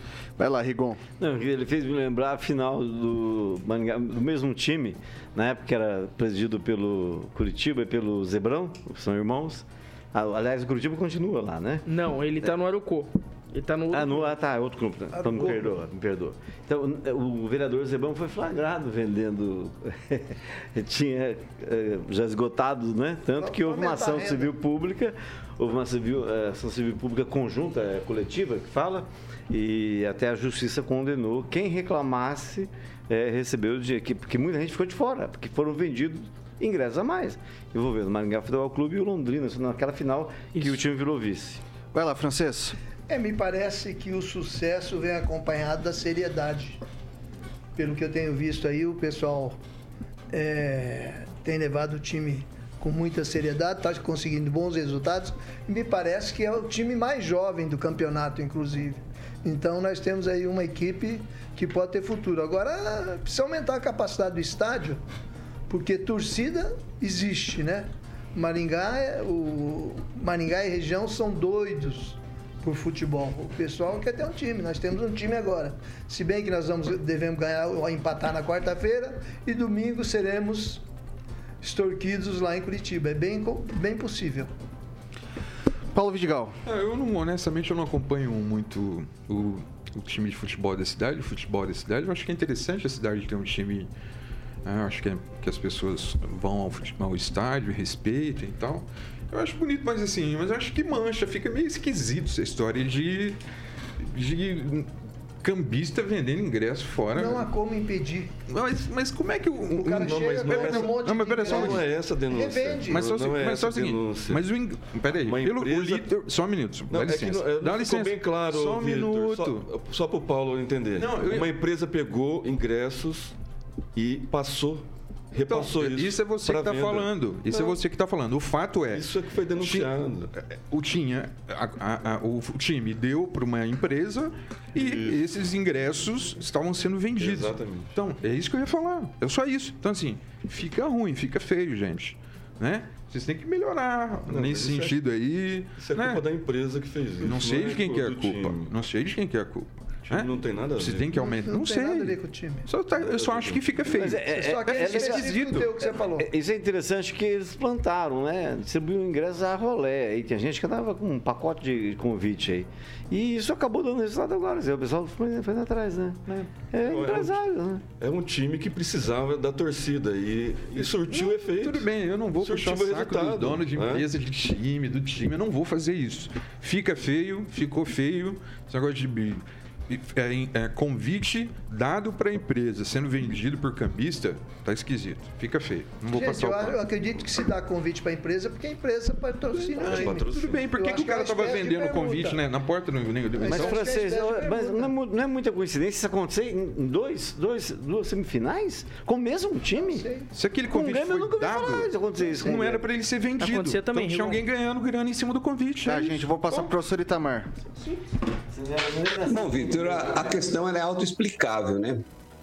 Vai lá, Rigon. Não, ele fez me lembrar a final do, do mesmo time, na época que era presidido pelo Curitiba e pelo Zebrão, que são irmãos. Aliás, o Curitiba continua lá, né? Não, ele tá no Arucô. Ele tá no. Ah, no, ah tá, é outro clube. Então me perdoa, me perdoa. Então, o vereador Zebrão foi flagrado vendendo. tinha eh, já esgotado, né? Tanto que houve uma ação civil pública, houve uma civil, eh, ação civil pública conjunta, eh, coletiva, que fala, e até a justiça condenou quem reclamasse eh, recebeu o dinheiro, que- porque muita gente ficou de fora, porque foram vendidos ingressos a mais, envolvendo o Maringá Futebol Clube e o Londrina, isso naquela final que o time virou vice. Vai lá, francês. É, me parece que o sucesso vem acompanhado da seriedade. Pelo que eu tenho visto aí, o pessoal é, tem levado o time com muita seriedade, está conseguindo bons resultados. Me parece que é o time mais jovem do campeonato, inclusive. Então nós temos aí uma equipe que pode ter futuro. Agora precisa aumentar a capacidade do estádio, porque torcida existe, né? Maringá, é- o Maringá e região são doidos por futebol. O pessoal quer ter um time, nós temos um time agora. Se bem que nós vamos, devemos ganhar ou empatar na quarta-feira e domingo seremos extorquidos lá em Curitiba. É bem, bem possível. Paulo Vidigal. Ah, eu não, honestamente, eu não acompanho muito o, o time de futebol da cidade, o futebol da cidade. Eu acho que é interessante a cidade ter um time. eu acho que, é- que as pessoas vão ao, fute- ao estádio, respeitem e tal. Eu acho bonito, mas assim, mas eu acho que mancha, fica meio esquisito essa história de, de cambista vendendo ingresso fora. Não há como impedir. Mas, mas como é que o. O cara não, chega, mas, compra um monte não, mas só ingresso. Não é essa a denúncia. Revende. Mas só, Não é mas só o seguinte, denúncia. mas o ing... peraí, Uma pelo, o empresa- líder- só um minuto, Não, dá é que licença. é, dá não licença. bem claro, Só um minuto. Só, só para o Paulo entender. Não, eu- Uma empresa pegou ingressos e passou, repassou Então, isso. isso é você que está falando. Isso Não, é você que está falando. O fato é. Isso é que foi denunciado. O tinha, a- a- a- o time deu para uma empresa e esses ingressos estavam sendo vendidos. Exatamente. Então, é isso que eu ia falar. É só isso. Então, assim, fica ruim, fica feio, gente. Né? Vocês têm que melhorar Não, nesse isso é- sentido aí. Isso é né? culpa da empresa que fez isso. Não sei é de quem que é a culpa. time. Não sei de quem que é a culpa. Time não tem nada a Você ver. tem que aumentar. Não, Não, tem sei. nada a ver com o time. Só tá- eu só acho que fica feio. Mas é- Você só quer é- é esquisito o que você falou. É, Isso é interessante que eles plantaram, né? Distribuíam ingressos a rolé. E tem gente que andava com um pacote de convite aí. E isso acabou dando resultado agora. O pessoal foi, foi atrás, né? É Não, empresário, né? É um time que precisava da torcida e, e surtiu efeito. Tudo bem, eu não vou Surtiu puxar o saco do resultado, dono de né? empresa, de time, do time. Eu não vou fazer isso. Fica feio, ficou feio. Esse negócio de é, é, convite dado para a empresa sendo vendido por cambista, tá esquisito. Fica feio. Não vou Gente, passar eu, o eu acredito que se dá convite para a empresa, porque a empresa patrocina o time. Tudo bem, por que, que o cara é estava vendendo permuta. convite né, na porta do nego do Mas, Então, francês, é não- mas não, é, não é muita coincidência isso acontecer em dois, dois, duas semifinais com o mesmo time? Se aquele Com o convite eu foi dado, falar isso acontecer isso. com não o era para ele ser vendido. Acontecia também, então tinha alguém ganhando grana em cima do convite. Tá, é gente, eu vou passar pro professor Itamar. Bom, Vitor, a, questão é autoexplicável, né?